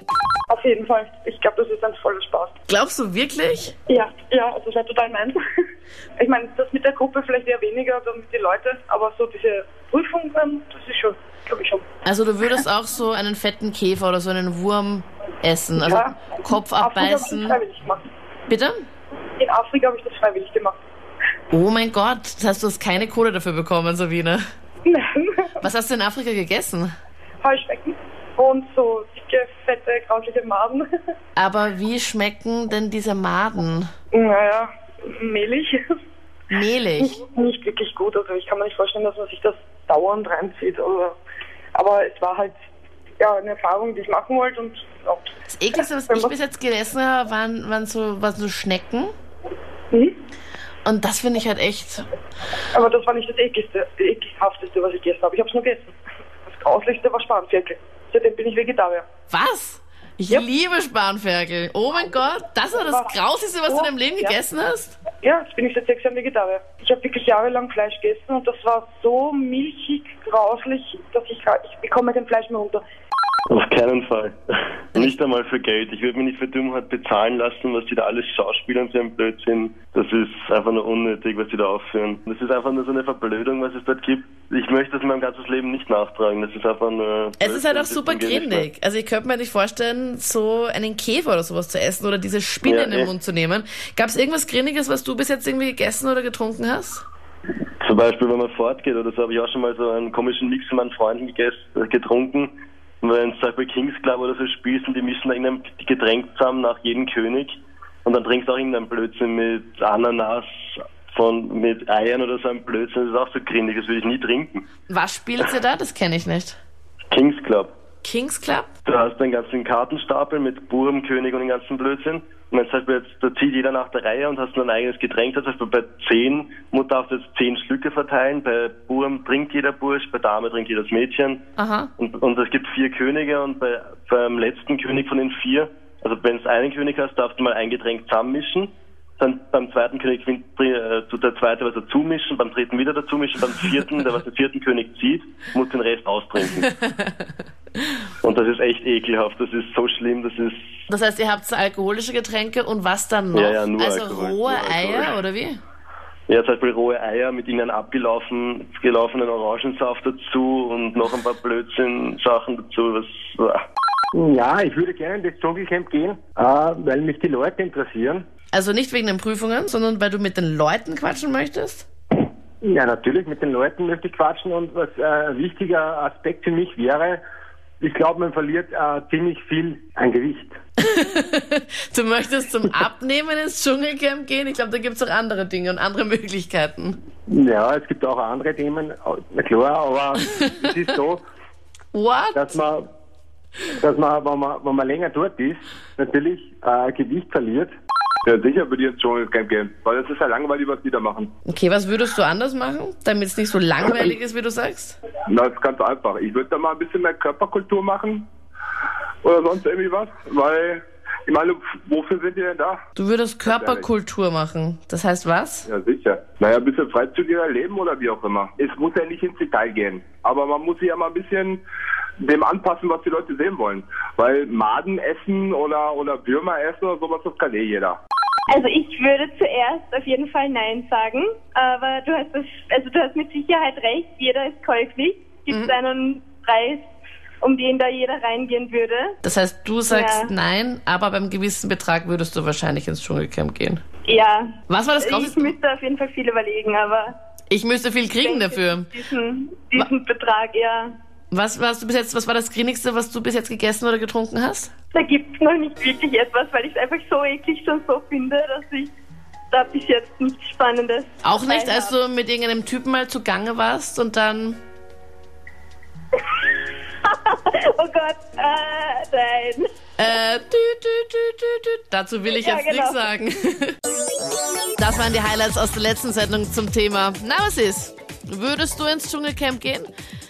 Auf jeden Fall. Ich glaube, das ist ein voller Spaß. Glaubst du wirklich? Ja, ja, also das wäre total meins. Ich meine, das mit der Gruppe vielleicht eher weniger, oder mit den Leuten, aber so diese Prüfung, ähm, das ist schon, glaube ich schon. Also du würdest auch so einen fetten Käfer oder so einen Wurm essen, also Ja. Kopf Afrika habe ich das abbeißen. freiwillig gemacht. Bitte? In Afrika habe ich das freiwillig gemacht. Oh mein Gott, das heißt, du hast keine Kohle dafür bekommen, Sabine. Nein. Was hast du in Afrika gegessen? Heuschrecken und so dicke, fette, grausliche Maden. Aber wie schmecken denn diese Maden? Naja, mehlig. Mehlig. Nicht, nicht wirklich gut. Also ich kann mir nicht vorstellen, dass man sich das dauernd reinzieht. Also, aber es war halt ja, eine Erfahrung, die ich machen wollte und ja. Das Ekligste, was ich bis jetzt gegessen habe, waren, waren, so, waren so Schnecken. Mhm. Und das finde ich halt echt. Aber das war nicht das ekligste, ekelhafteste, was ich gegessen habe. Ich habe es nur gegessen. Das grauslichste war Spanferkel. Seitdem bin ich Vegetarier. Was? Ich Yep. liebe Spanferkel. Oh mein Gott, das war das Grausigste, was du in deinem Leben Ja. gegessen hast? Ja, jetzt bin ich seit sechs Jahren Vegetarier. Ich habe wirklich jahrelang Fleisch gegessen und das war so milchig, grauslich, dass ich, ich bekomme den Fleisch mehr runter. Auf keinen Fall. Nicht einmal für Geld. Ich würde mich nicht für Dummheit bezahlen lassen, was die da alles schauspielern für einen Blödsinn. Das ist einfach nur unnötig, was die da aufführen. Das ist einfach nur so eine Verblödung, was es dort gibt. Ich möchte das mein ganzes Leben nicht nachtragen. Das ist einfach nur... Es ist halt auch Blödsinn. super Das geht nicht mehr. grindig. Also ich könnte mir nicht vorstellen, so einen Käfer oder sowas zu essen oder diese Spinne Ja, in den eh. Mund zu nehmen. Gab es irgendwas Grindiges, was du bis jetzt irgendwie gegessen oder getrunken hast? Zum Beispiel, wenn man fortgeht oder so, habe ich auch schon mal so einen komischen Mix mit meinen Freunden gegessen, äh, getrunken. Und wenn du zum Beispiel Kings Club oder so spielst und die mischen da irgendein Getränk zusammen nach jedem König und dann trinkst du auch irgendeinen Blödsinn mit Ananas, von, mit Eiern oder so ein Blödsinn, das ist auch so grindig, das würde ich nie trinken. Was spielt ihr da? Das kenne ich nicht. Kings Club. Kings Club? Da hast du den ganzen Kartenstapel mit Burum, König und den ganzen Blödsinn. Und wenn zum Beispiel jetzt, da zieht jeder nach der Reihe und hast nur ein eigenes Getränk. Das heißt, bei 10 Mut darfst du jetzt 10 Stücke verteilen. Bei Burum trinkt jeder Bursch, bei Dame trinkt jedes Mädchen. Aha. Und, und es gibt vier Könige und bei, beim letzten König von den vier, also wenn es einen König hast, darfst du mal ein Getränk zusammenmischen. Dann beim zweiten König trinkt- äh, tut der zweite was dazu mischen, beim dritten wieder dazu mischen, beim vierten, der was den vierten König zieht, muss den Rest austrinken. Und das ist echt ekelhaft, das ist so schlimm, das ist, Das heißt, ihr habt so alkoholische Getränke und was dann noch? Ja, ja, nur also Alkohol, rohe nur Alkohol. Eier oder wie? ja, zum Beispiel rohe Eier mit ihnen abgelaufen, gelaufenen Orangensaft dazu und noch ein paar Blödsinn-Sachen dazu, was, Ja, ich würde gerne in das Dschungelcamp gehen, äh, weil mich die Leute interessieren. Also nicht wegen den Prüfungen, sondern weil du mit den Leuten quatschen möchtest? Ja, natürlich, mit den Leuten möchte ich quatschen und was äh, ein wichtiger Aspekt für mich wäre, ich glaube, man verliert äh, ziemlich viel an Gewicht. Du möchtest zum Abnehmen ins Dschungelcamp gehen? Ich glaube, da gibt's auch andere Dinge und andere Möglichkeiten. Ja, es gibt auch andere Themen, au- na klar, aber es ist so, What? dass man, dass man, wenn man, wenn man länger dort ist, natürlich äh, Gewicht verliert. Ja, sicher würde ich ins Dschungelcamp gehen, weil es ist ja langweilig, was die da machen. Okay, was würdest du anders machen, damit es nicht so langweilig ist, wie du sagst? Na, ist ganz einfach. Ich würde da mal ein bisschen mehr Körperkultur machen oder sonst irgendwie was, weil ich meine, wofür sind die denn da? Du würdest Körperkultur machen. Das heißt was? Ja, sicher. Naja, ein bisschen freizügiger leben oder wie auch immer. Es muss ja nicht ins Detail gehen, aber man muss sich ja mal ein bisschen dem anpassen, was die Leute sehen wollen. Weil Maden essen oder, oder Würmer essen oder sowas, das kann eh jeder. Also ich würde zuerst auf jeden Fall Nein sagen, aber du hast das, also du hast mit Sicherheit recht, jeder ist käuflich. Mhm. Gibt es einen Preis, um den da jeder reingehen würde? Das heißt, du sagst Ja. nein, aber beim gewissen Betrag würdest du wahrscheinlich ins Dschungelcamp gehen. Ja. Was war das Ich Grauseste? müsste auf jeden Fall viel überlegen, aber Ich müsste viel kriegen dafür. diesen, diesen Betrag, ja. Was warst du bis jetzt, was war das Grinigste, was du bis jetzt gegessen oder getrunken hast? Da gibt es noch nicht wirklich etwas, weil ich es einfach so eklig schon so finde, dass ich da bis jetzt nichts Spannendes. Auch nicht, Also dabei als habe. du mit irgendeinem Typen mal zugange warst und dann. Oh Gott, äh, nein. Äh, dü, dü, dü, dü, dü. Dazu will ich Ja, jetzt genau. nichts sagen. Das waren die Highlights aus der letzten Sendung zum Thema. Na, was ist? Würdest du ins Dschungelcamp gehen?